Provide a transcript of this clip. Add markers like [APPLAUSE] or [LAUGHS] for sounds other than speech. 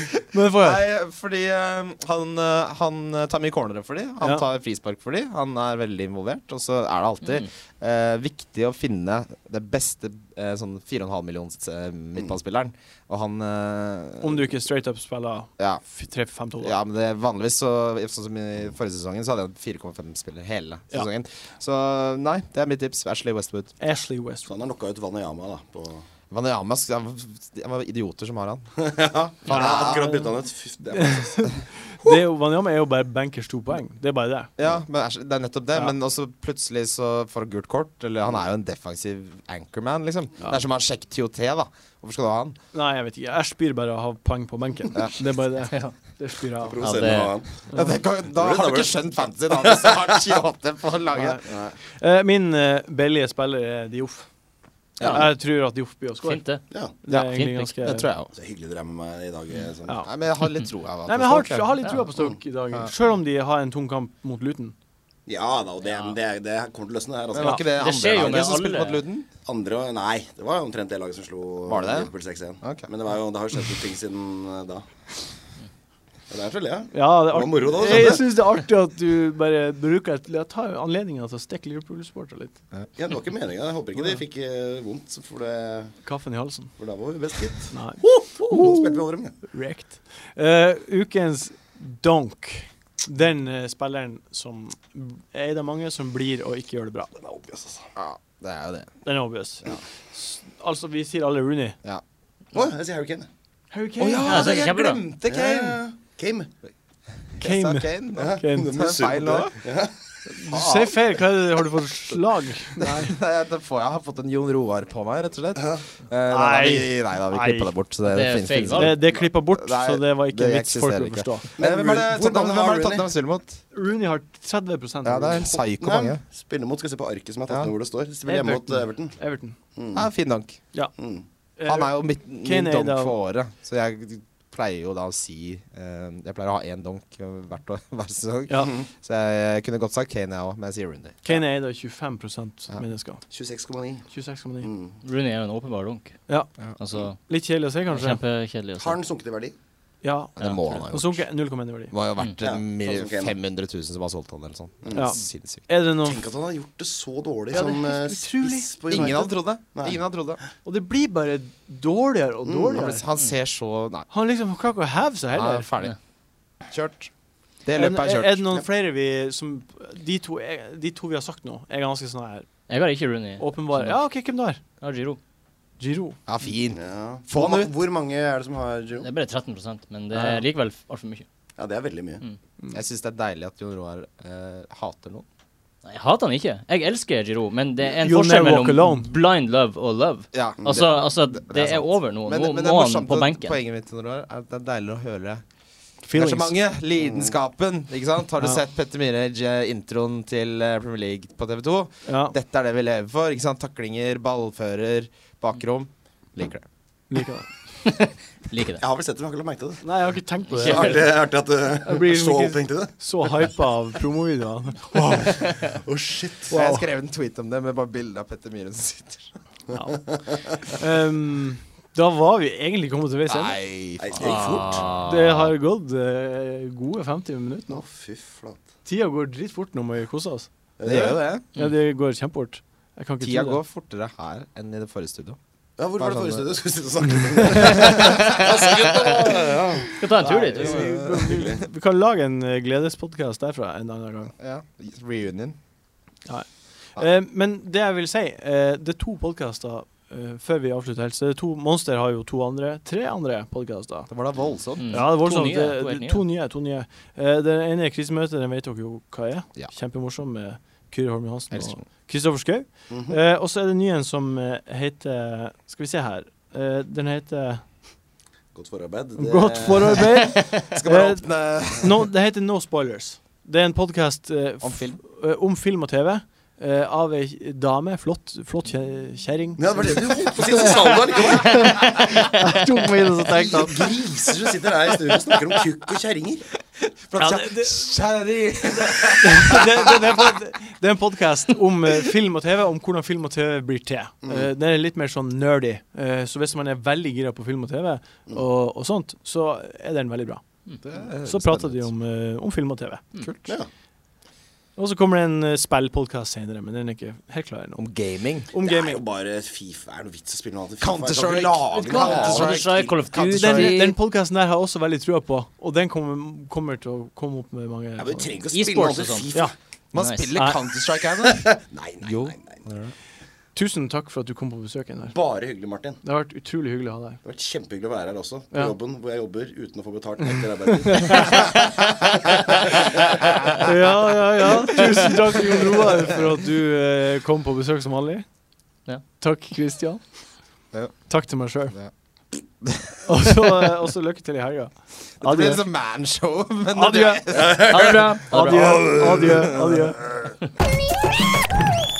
Men få høre. Nei, fordi eh, han, eh, han eh, tar mye cornere for de Han Ja. tar frispark for de Han er veldig involvert. Og så er det alltid Mm. eh, viktig å finne det beste eh, sånn 4,5 millions eh, midtbanespilleren. Og han eh, Om du ikke straight up spiller ja. 3-5-2. Ja, men det er vanligvis så Sånn som i forrige sesongen, så hadde jeg 4,5 spillere hele Ja. sesongen. Så nei, det er mitt tips. Ashley Westwood. Ashley Så Westwood. han har knocka ut Vanayama, da. På Vanayama sk- Det var idioter som har han. Han har akkurat bytta han ut. Fy, det er masse. Det er jo, Wanyama er jo bare bankers to poeng. Det er bare det. Ja, men Ashley, det er nettopp det. Ja. Men også plutselig så får han gult kort. Eller han er jo en defensiv anchorman, liksom. Ja. Det er som han sjekker TOT, da. Hvorfor skal du ha han? Nei, jeg vet ikke. Jeg spyr bare å ha poeng på benken. Det er bare det. Det spyr jeg av. provoserende det- å ha han. Ja, det kan, Blir da det har du dobbelt? ikke skjønt fantasy, da. Hvis du har TOT på laget. Nei. Eh, Min eh, billige spiller er Dioff. Ja. Jeg tror at Dioff blir å score. Fint, det. Ja. Det er Ja, egentlig fint, ganske Det tror jeg òg. Så hyggelig dere er med meg i dag. eh, Sånn. Ja. Nei, men jeg har litt tro. av Nei, at men jeg det har, står, jeg har litt trua på Stoke i dag, selv om de har en tung kamp mot Luton. Ja da, og det, det, det kommer til å løsne det her. Men Altså. var ikke det Det andre skjer jo med laget som spilte alle. mot Luden? Andre Nei, det var omtrent det laget som slo Var det det? Liverpool 6-1. Ok. Men det, var jo, det har jo skjedd noen ting siden eh, da. Ja, det er så le av. Ja, det er Det var moro da, altså. artig. skjønner Jeg du. syns det er artig at du bare bruker et, jeg tar anledningen til å stikke Liverpool-supporter litt. Ja, det var ikke meninga. Jeg håper ikke de fikk eh, vondt, for, det, Kaffen i halsen. for da var vi best, gitt. Nei. Nå spilte vi over dem, ja. Rekt. Eh, ukens donk. Den eh, spilleren som er det mange som blir og ikke gjør det bra. Den er obvious, altså. Ja, det er jo det. Den er obvious. S- Altså, vi sier alle Rooney. Ja. Å, jeg sier Harry Kane. Harry Å Kane. Ja, det er kjempebra. glemte Ja, Kane. Jeg sa Kane. Kane. Ja, Kane. den Det er feil nå. misunnte. Du sier feil. Hva er det? Har du fått slag? Nei. Nei, det får, jeg har fått en Jon Roar på meg, rett og slett. Eh, nei, Nei. da, vi, nei da, vi Nei. klippa det bort. Så det, Det er finnes- feil finnes valg. Det, det er klippa bort, Nei, så det var ikke det en vits folk eksisterer vil ikke. forstå. ikke. Eh, Hvem er det Hvor Tottenham mange hvem er det har Tottenham spiller mot? Rooney har 30 Ja, det er en psyko mange. Nei, Spiller mot, skal se på arket som er tatt Ja. ned hvor det står. De Spiller hjemme mot Everton. Everton. Ja, fin donk. Mm. Eh, Han er jo mitt, Kane min er donk da- for året, så jeg pleier jo da å si eh, Jeg pleier å ha én donk hvert år, [LAUGHS] hver sesong. ja. Mhm. Mm. Så jeg, jeg kunne godt sagt Kane, jeg òg, men jeg sier Rooney. Kane er da 25 Ja. mennesker. 26,9. 26,9. Mm. Rooney er jo en åpenbar dunk. Ja. Altså, Litt kjedelig å se, Mm. kanskje. Kjempekjedelig å se. Har den sunket i verdi? Ja. Det Ja, må tror han ha jeg. Og gjort. sunket 0,1 i verdi. Det må jo ha vært Ja, en mil- sånn som Kane. 500 000 som har solgt han, eller sånn. Ja. Sinnssykt. Er det noen Tenk at han har gjort det så dårlig Ja, det er som eh, helt utrolig. spiss på Ingen hadde United. trodd det. Nei. Ingen hadde trodd det. Og det blir bare dårligere Mm. og dårligere. Han ser så Nei. Han liksom klarer ikke å heve seg Nei, heller. ferdig. Kjørt. Det Er, løpet er, er det kjørt. noen flere vi som De to, er, de to vi har sagt nå, er ganske sånn her Jeg har ikke Rooney. åpenbare. Ja, OK, hvem der? Jeg har Giro. Giro. Ja, fin. Ja. Få Hvor ma- den ut. Mm. Hvor mange er det som har Giro? Det er bare 13 men det Ja. er likevel altfor mye. Ja, det er veldig mye. Mm. Jeg syns det er deilig at Jon Roar eh, hater noen. Nei, Jeg hater han ikke. Jeg elsker Giro, men det er en You'll forskjell never walk mellom alone. blind love og love. Ja, Altså, altså det, Mm, det er er sant. over nå. men, Nå men det er må han morsomt på at benken. poenget mitt Jon Roar, er at det er deilig å høre Feelings. Mm. engasjementet, lidenskapen. ikke sant? Har du Ja. sett Petter Myhre eh, introen til eh, Premier League på TV 2? Ja, Dette er det vi lever for. ikke sant? Taklinger, ballfører, bakrom. Liker det. liker det. Liker det. Jeg har vel sett det, men jeg har ikke lagt merke [LAUGHS] til det. Nei, jeg har ikke tenkt på [LAUGHS] Det det. er Artig, artig [LAUGHS] at du Jeg blir er så ikke- opphengt [LAUGHS] i det. Så hypa av promovideoene. Å, Oh, shit. Jeg skrev en tweet om det med bare bilde av Petter Myhre som sitter Ja. Ehm, da var vi egentlig kommet til veis ende. Nei, Nei, faen. det gikk fort. Det har gått eh, gode 50 minutter nå. Å, fy flate. Tida går dritfort når vi koser oss. Det gjør jo det. Ja, det går kjempefort. Jeg kan ikke Tida tro det. går fortere her enn i det forrige studio. Ja, hvor var det Bare forrige sånn- studio? Skulle vi sitte og snakke om [LAUGHS] det? Ja, sikkert, da. Ja, ja. Skal ta en tur dit. Vi, vi, [LAUGHS] vi kan lage en eh, gledespodkast derfra en annen gang. Ja. Reunion. Eh, men det jeg vil si, eh, det er to podkaster eh, før vi avslutter helt, så er det to Monster har jo to andre, tre andre podkaster. Det var da voldsomt. Mm. Ja, det er voldsomt. To nye, to det, helt det, nye. to nye. To nye. Eh, den ene er krisemøtet, den vet dere jo hva er. Ja. Kjempemorsom med Kyrre Holm Johansen Elsker Mm. og Kristoffer Schou. Mhm. Eh, og så er det en ny en som eh, heter Skal vi se her. Eh, den heter Godt forarbeid. det- Godt forarbeid. Skal bare Eh, åpne no, det heter No Spoilers. Det er en eh, podkast om film. om film og TV. eh, av ei dame. Flott, flott kje- [LAUGHS] kjerring. Ja, det var det du holdt på å si som saldo allikevel. Tok meg inn og så tenkte han Griser som sitter her i studio og snakker om kukk og kjerringer. Ja, det- det- det, det, det, er pod- det er en podkast om eh, film og TV, om hvordan film og TV blir til. Eh, Mm. den er litt mer sånn nerdy, eh, så hvis man er veldig gira på film og TV, Mm. og, og sånt, så er den veldig bra. Så prater de om, eh, om film og TV. Kult. Ja. Og så kommer det en uh, spillpodkast senere, men den er ikke helt klar ennå. Om gaming. Om Det er jo gaming. bare Fifa. Er det noe vits å spille noe annet? enn FIFA? Counter-Strike. Jeg kan ikke lage noe annet. Counter-Strike, Call of Duty. Den, den podkasten der har jeg også veldig trua på, og den kommer, kommer til å komme opp med mange Ja, men du trenger ikke å spille noe E-sports annet og enn sånn. Fifa. Ja. Man Nice. Nei. spiller Counter-Strike her nå. Nei, nei, Jo. nei, nei. Tusen takk for at du kom på besøk. Einar. Bare hyggelig, Martin. Det har vært utrolig hyggelig å ha deg her. Det har vært kjempehyggelig å være her også. På Ja. jobben hvor jeg jobber uten å få betalt etter arbeidet. Ja, ja, ja. Tusen takk Jon Roar for at du eh, kom på besøk som vanlig. Ja. Takk, Kristian. Ja. Takk til meg sjøl. Ja. Og så eh, og så lykke til i helga. Det blir Adjø. liksom manshow. [LAUGHS] Men Adjø. Ha det bra. Adjø. Adjø. Adjø.